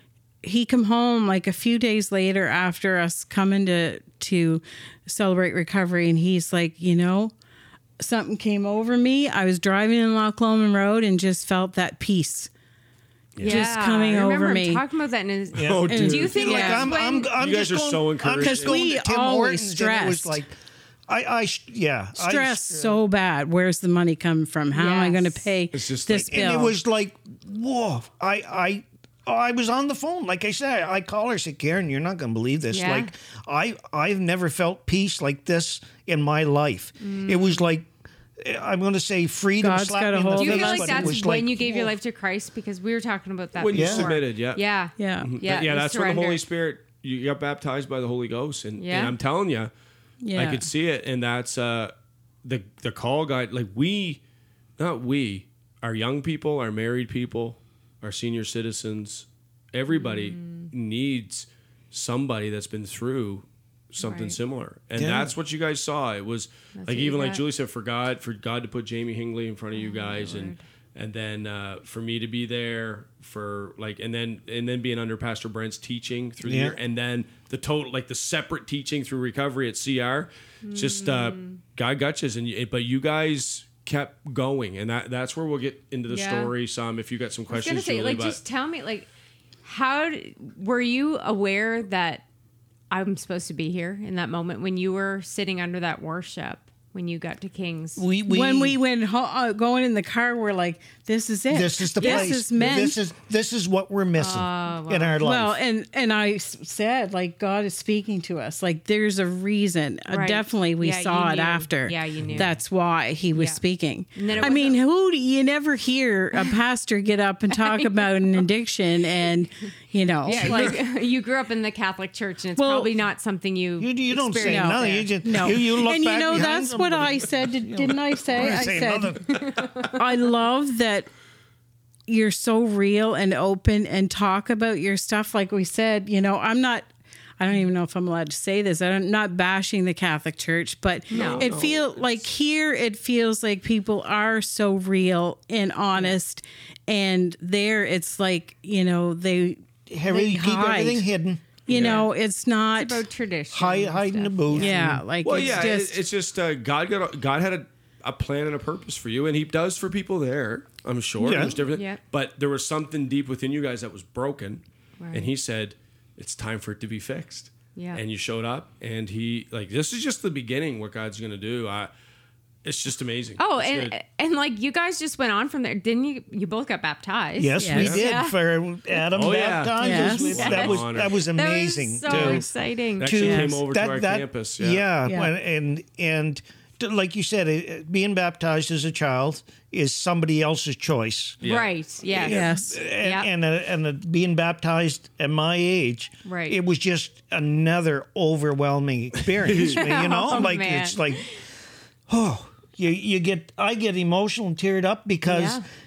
he come home like a few days later after us coming to to celebrate recovery, and he's like, you know, something came over me. I was driving in Loch Lomond Road and just felt that peace. Just coming I remember over him me. talking about that. And his, oh, dude. do you think like that's I'm, when, I'm, I'm You guys just are going, so I'm encouraging. just going to Because we Tim always Hortons and it was stressed. like, I, I, sh- yeah, I Stress so bad. Where's the money coming from? How am I going to Yes. pay It's just this bill? and it was like, whoa! I, I, I was on the phone. Like I said, I call her, said Karen, you're not going to believe this. Yeah. Like I, I've never felt peace like this in my life. It was like, eh, I'm going to say freedom. God's slapped got a me in the hold do you of face, feel us. but it like that's was when like, you gave your whoa. life to Christ? Because we were talking about that when you before. submitted, yeah, Yeah. yeah. Yeah. But yeah, the that's where the Holy surrender. Spirit you got baptized by the Holy Ghost, and, Yeah. and I'm telling you, I Yeah. could see it, and that's uh, the the call guide. Like we, not we, our young people, our married people, our senior citizens, everybody Mm. needs somebody that's been through something Right. similar, and Yeah. that's what you guys saw. It was That's like what you even like got. Julie said, for God, for God to put Jamie Hingley in front of Oh, you guys, and and then uh, for me to be there for like, and then and then being under Pastor Brent's teaching through the Yeah. year, and then the total like the separate teaching through recovery at CR, It's just uh, Hmm. God gotchas, and you, but you guys kept going, and that that's where we'll get into the Yeah. story some if you got I some was gonna questions. say, Julie, like, but just tell me, like, how d- were you aware that I'm supposed to be here in that moment when you were sitting under that worship when you got to Kings? We, we, when we went ho- uh, going in the car, we're like, "This is it. this is the place. This is meant. Ah, This is this is what we're missing in our life. Well, and and I s- said like God is speaking to us. Like there's a reason. Uh, Right. Definitely, we Yeah, saw you it knew. after. Yeah, you knew. That's why He was Yeah. speaking. And then it I wasn't- mean, who do you never hear a pastor get up and talk about an addiction and you know, yeah, like you grew up in the Catholic Church, and it's Well, probably not something you you, you don't say experienced nothing. there. You just no, you, you look and you back know behind that's what somebody. I said. Didn't I say? I say said nothing. I love that you're so real and open and talk about your stuff. Like we said, you know, I'm not. I don't even know if I'm allowed to say this. I'm not bashing the Catholic Church, but No. it feel like here it feels like people are so real and honest, and there it's like you know they Harry, they you keep hide. everything hidden. You know, it's not. about tradition, Hide, hide in the booth. yeah, like Well, it's yeah, it- just it's just uh, God got a, God had a, a plan and a purpose for you, and He does for people there. I'm sure Yeah. there's different, Yeah. but there was something deep within you guys that was broken, Right. and He said, "It's time for it to be fixed." Yeah. and you showed up, and He like this is just the beginning. What God's gonna do, I, it's just amazing. Oh, It's and good. and like you guys just went on from there, didn't you? You both got baptized. Yes, we Yes. did Yeah. for Adam Oh, yeah. baptized. Yes. us. What That an was honor. that was that amazing. was so to- exciting. That actually to- came over that- to our that- campus. Yeah, Yeah. when- and and like you said, uh, being baptized as a child is somebody else's choice. Yeah. Right. Yes. Yes. and Yep. and, uh, and uh, being baptized at my age, Right. It was just another overwhelming experience. man, you know, Oh, like man. it's like, oh, you you get I get emotional and teared up because Yeah.